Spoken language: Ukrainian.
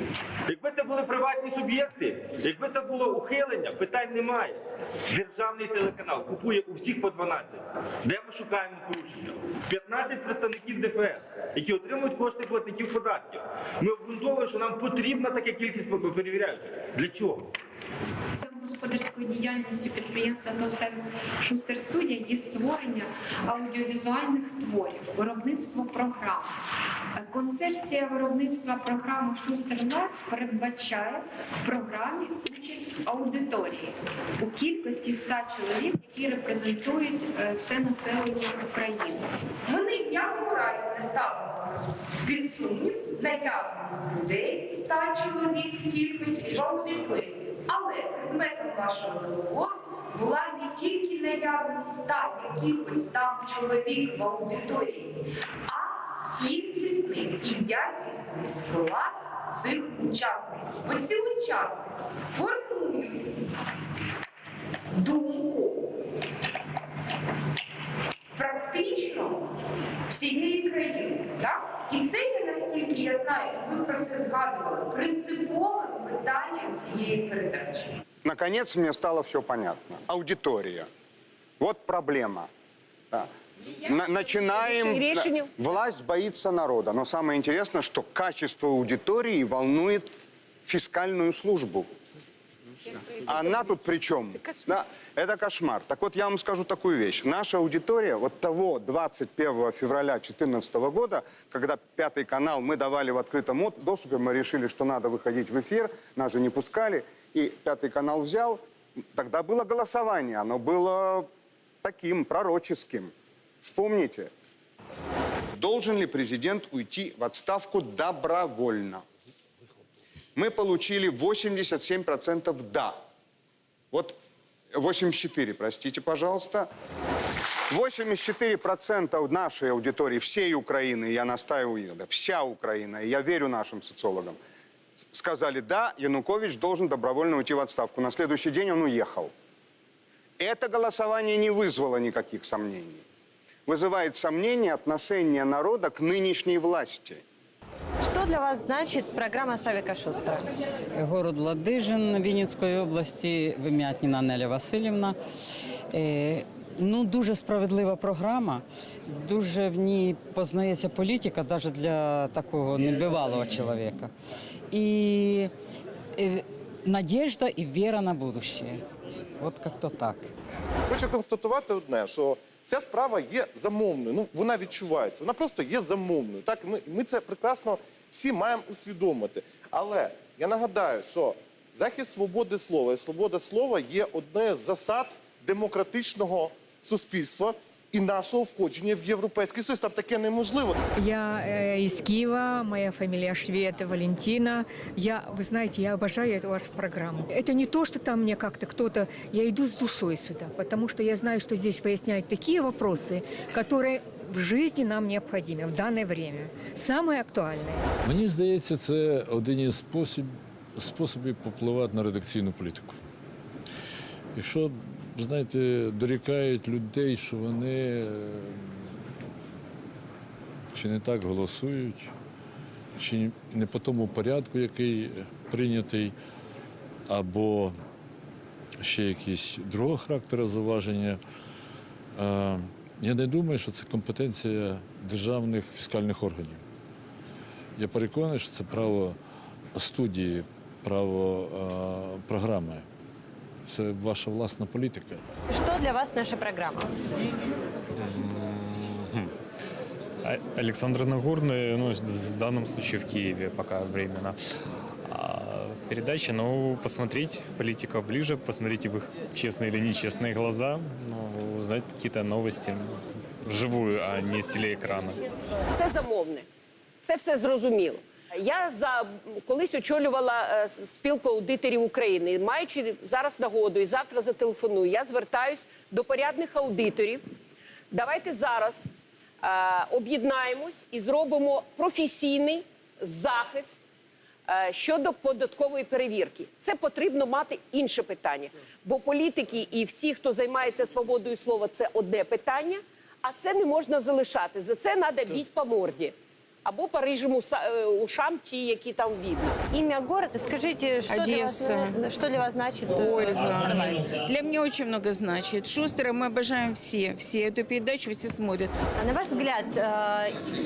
Якби це були приватні суб'єкти, якби це було ухилення, питань немає. Державний телеканал купує у всіх по 12. Де ми шукаємо порушення? 15 представників ДФС, які отримують кошти платників податків. Ми обґрунтовуємо, що нам потрібна така кількість перевіряючих. Для чого? господарської діяльності підприємства ТОВСЕМ Шустер Студія є створення аудіовізуальних творів, виробництво програм. Концепція виробництва програми Шустер Лайф передбачає в програмі участь аудиторії у кількості 100 чоловік, які репрезентують е, все населення України. Ми ні в якому разі не ставимо під сумнів наявність людей 100 чоловік в кількості в аудиторії. Але предметом вашого договору була не тільки наявність 100 якихось там чоловік в аудиторії, а кількісний і якісний склад цих учасників. Оці учасники формують думку практично всієї країни. Так? І це є, наскільки я знаю, і ви про це згадували, принциповим питанням цієї передачі. Наконец мне стало все понятно. Аудитория. Вот проблема. Да. Начинаем. Власть боится народа. Но самое интересное, что качество аудитории волнует фискальную службу. Она тут при чем? Да, это кошмар. Так вот, я вам скажу такую вещь. Наша аудитория вот того 21 февраля 2014 года, когда Пятый канал мы давали в открытом от- доступе, мы решили, что надо выходить в эфир, нас же не пускали. и Пятый канал взял, тогда было голосование, оно было таким пророческим. Вспомните, должен ли президент уйти в отставку добровольно? Мы получили 87% «да». Вот 84, простите, пожалуйста. 84% нашей аудитории, всей Украины, я настаиваю, да, вся Украина, я верю нашим социологам, сказали, да, Янукович должен добровольно уйти в отставку. На следующий день он уехал. Это голосование не вызвало никаких сомнений. Вызывает сомнение отношение народа к нынешней власти. Что для вас значит программа Савика Шустера? Город Ладижин Вінницької області, Вим'ятніна Неля Васильівна. Е, Ну, дуже справедлива програма. Дуже в ній познається політика, навіть для такого небивалого чоловіка. І е, надіжда і віра на будущее. От як-то так. Хочу констатувати одне, що ця справа є замовною. Ну вона відчувається. Вона просто є замовною. Так ми, ми це прекрасно всі маємо усвідомити. Але я нагадаю, що захист свободи слова і свобода слова є одне з засад демократичного суспільства. І нашого входження в європейський союз. Там таке неможливо. Я е, э, из моя фамілія Швед, Валентина. Я, вы знаете, я обожаю вашу програму. Це не те, що там мне как-то хтось. Я йду з душою сюди, тому що я знаю, что здесь виясняють такі вопросы, які в житті нам необхідні в дане время. Саме актуальне. Мені здається, це один із спосіб, способів попливати на редакційну політику. Якщо, знаєте, дорікають людей, що вони е, чи не так голосують, чи не по тому порядку, який прийнятий, або ще якісь другого характеру зауваження. Е, я не думаю, що це компетенція державних фіскальних органів. Я переконаний, що це право студії, право е, програми. Це ваша власна політика. Що для вас наша програма? Александр Нагорный, ну, в данном случае в Киеве пока временно. А передача, ну, посмотреть политиков ближе, посмотрите в их честные или нечестные глаза. Ну, узнать какие-то новости вживую, а не с телеэкрана. Це замовне. Це все зрозуміло. Я за колись очолювала е, спілку аудиторів України. Маючи зараз нагоду і завтра зателефоную, я звертаюсь до порядних аудиторів. Давайте зараз е, об'єднаємось і зробимо професійний захист щодо податкової перевірки. Це потрібно мати інше питання. Бо політики і всі, хто займається свободою слова, це одне питання, а це не можна залишати. За це треба бити по морді або Парижем е, ушам, ті, які там видно. Ім'я город, скажіть, що Одесса. для вас, е, що для вас значить? Е, Ольга. Для мене дуже багато значить. Шустера ми бажаємо всі, всі цю передачу, всі смотрять. А на ваш взгляд,